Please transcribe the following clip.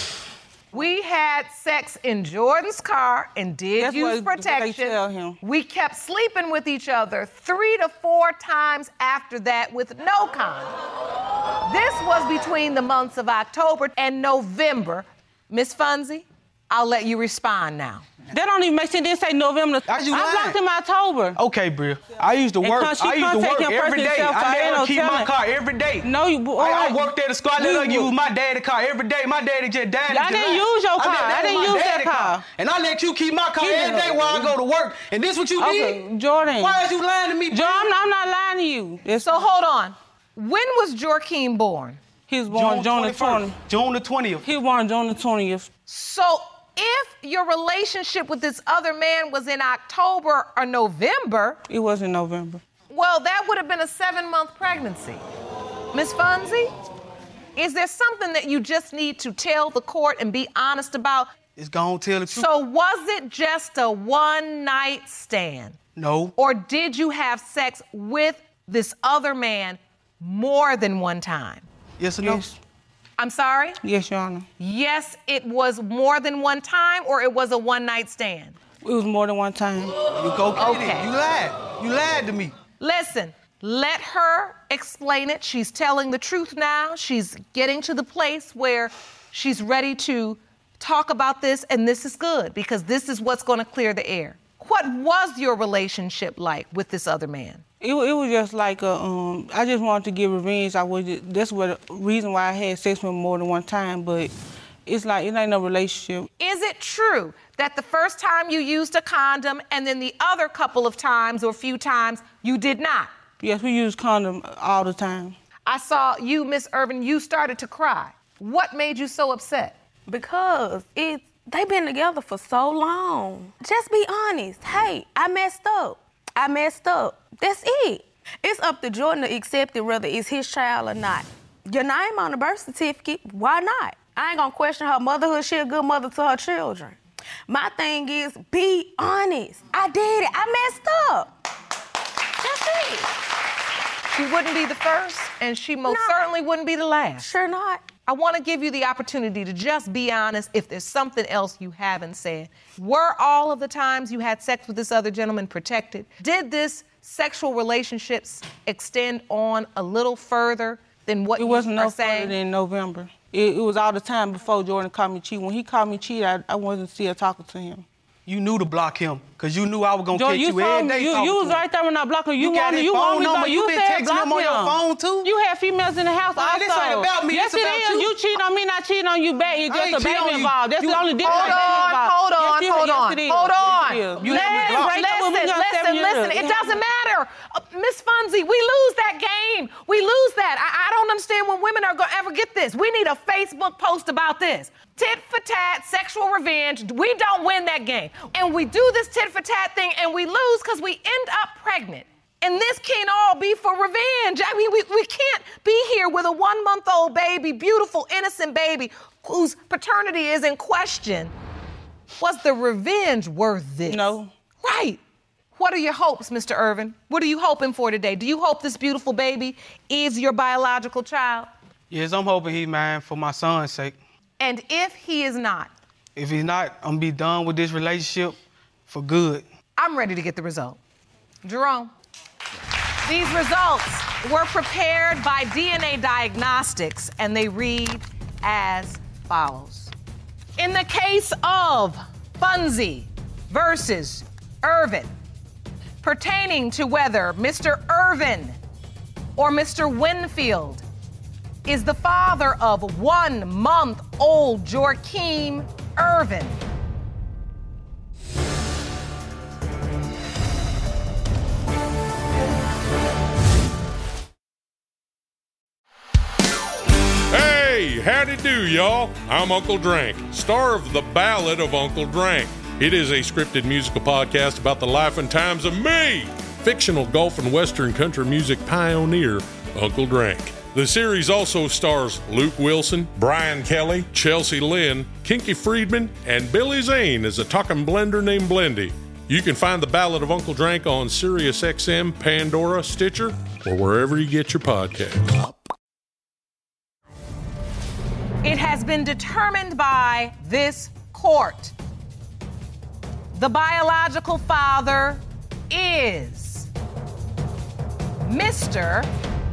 We had sex in Jordan's car and did That's use what- what they protection. tell him. We kept sleeping with each other three to four times after that with no condom. This was between the months of October and November. Miss Funzy, I'll let you respond now. That don't even make sense. They say November. Are you I lying? Oh. blocked him October. Okay, Bria. I used to And work. con- she I used to contact work him every personally day. herself, so I ain't let no her keep my telling. car every day. No, you- all I, I right. worked at a squad. Let her We- use my daddy car every day. My daddy just died. in I didn't July. use your car. let I her didn't my use that daddy car. And I let you keep my car You every didn't. day while I go to work. And this what you Okay, did? Jordan. Why is you lying to me? Jordan, I'm not, I'm not lying to you. It's, So hold on. When was Jorkeem born? he was born June the 21st. 20th. June the 20th. He was born June the 20th. So if your relationship with this other man was in October or November, It was in November. Well, that would have been a seven month pregnancy. Miss Fonzie, is there something that you just need to tell the court and be honest about? It's gonna tell the truth. So, was it just a one night stand? no. Or did you have sex with this other man more than one time? Yes or no? Yes. I'm sorry? Yes, Your Honor. Yes, it was more than one time, or it was a one night stand? It was more than one time. You go get Okay. it. You lied. You lied to me. Listen, let her explain it. She's telling the truth now. She's getting to the place where she's ready to talk about this, and this is good because this is what's going to clear the air. What was your relationship like with this other man? It, wa- it was just like a, um, I just wanted to get revenge. I was ju- that's what the reason why I had sex with him more than one time. But it's like it ain't no relationship. Is it true that the first time you used a condom and then the other couple of times or few times you did not? Yes, we use condom all the time. I saw you, Miss Irvin, you started to cry. What made you so upset? Because it they been together for so long. Just be honest. Hey, I messed up. I messed up. That's it. It's up to Jordan to accept it whether it's his child or not. Your name on the birth certificate, why not? I ain't gonna question her motherhood. She a good mother to her children. My thing is, be honest. I did it. I messed up. That's it. She wouldn't be the first, and she most No. certainly wouldn't be the last. Sure not. I want to give you the opportunity to just be honest if there's something else you haven't said. Were all of the times you had sex with this other gentleman protected? Did this sexual relationships extend on a little further than what It you wasn't no are further saying? than November. It, it was all the time before Jordan called me cheat. When he called me cheat, I, I wasn't still talking to him. You knew to block him, cause you knew I was gonna Jordan, catch you, you every told day. me you, talking you to was him. right there when I blocked him. You, got wanted his you phone wanted me, number. but You you, been said texting block him on your him. phone, too? You had females in the house Man, also. this ain't about me, Yes, this about it is. you. cheat on me, not cheating on you, babe. It's I ain't just a cheat on baby you. involved. That's You- the only difference. Hold on, hold on, yes, hold it, Yes, on, it is. hold Yes, on. it is. You had me Listen, blocked. Right there when we got listen, seven years listen, old. listen. It It doesn't matter. Uh, Miss Funzy, we lose that game. We lose that. I, I don't understand when women are going to ever get this. We need a Facebook post about this. Tit for tat, sexual revenge. We don't win that game. And we do this tit for tat thing and we lose because we end up pregnant. And this can't all be for revenge. I mean, we, we can't be here with a one month old baby, beautiful, innocent baby, whose paternity is in question. Was the revenge worth this? No. Right. What are your hopes, Mr. Irvin? What are you hoping for today? Do you hope this beautiful baby is your biological child? Yes, I'm hoping he mine for my son's sake. And if he is not, If he's not, I'm gonna be done with this relationship for good. I'm ready to get the result. Jerome, these results were prepared by DNA Diagnostics and they read as follows. In the case of Funzi versus Irvin, pertaining to whether Mr. Irvin or Mr. Winfield is the father of one month old Jorkeem Irvin. Hey, howdy do, y'all. I'm Uncle Drank, star of The Ballad of Uncle Drank. It is a scripted musical podcast about the life and times of me, fictional golf and western country music pioneer, Uncle Drank. The series also stars Luke Wilson, Brian Kelly, Chelsea Lynn, Kinky Friedman, and Billy Zane as a talking blender named Blendy. You can find The Ballad of Uncle Drank on SiriusXM, Pandora, Stitcher, or wherever you get your podcasts. It has been determined by this court. The biological father is Mr.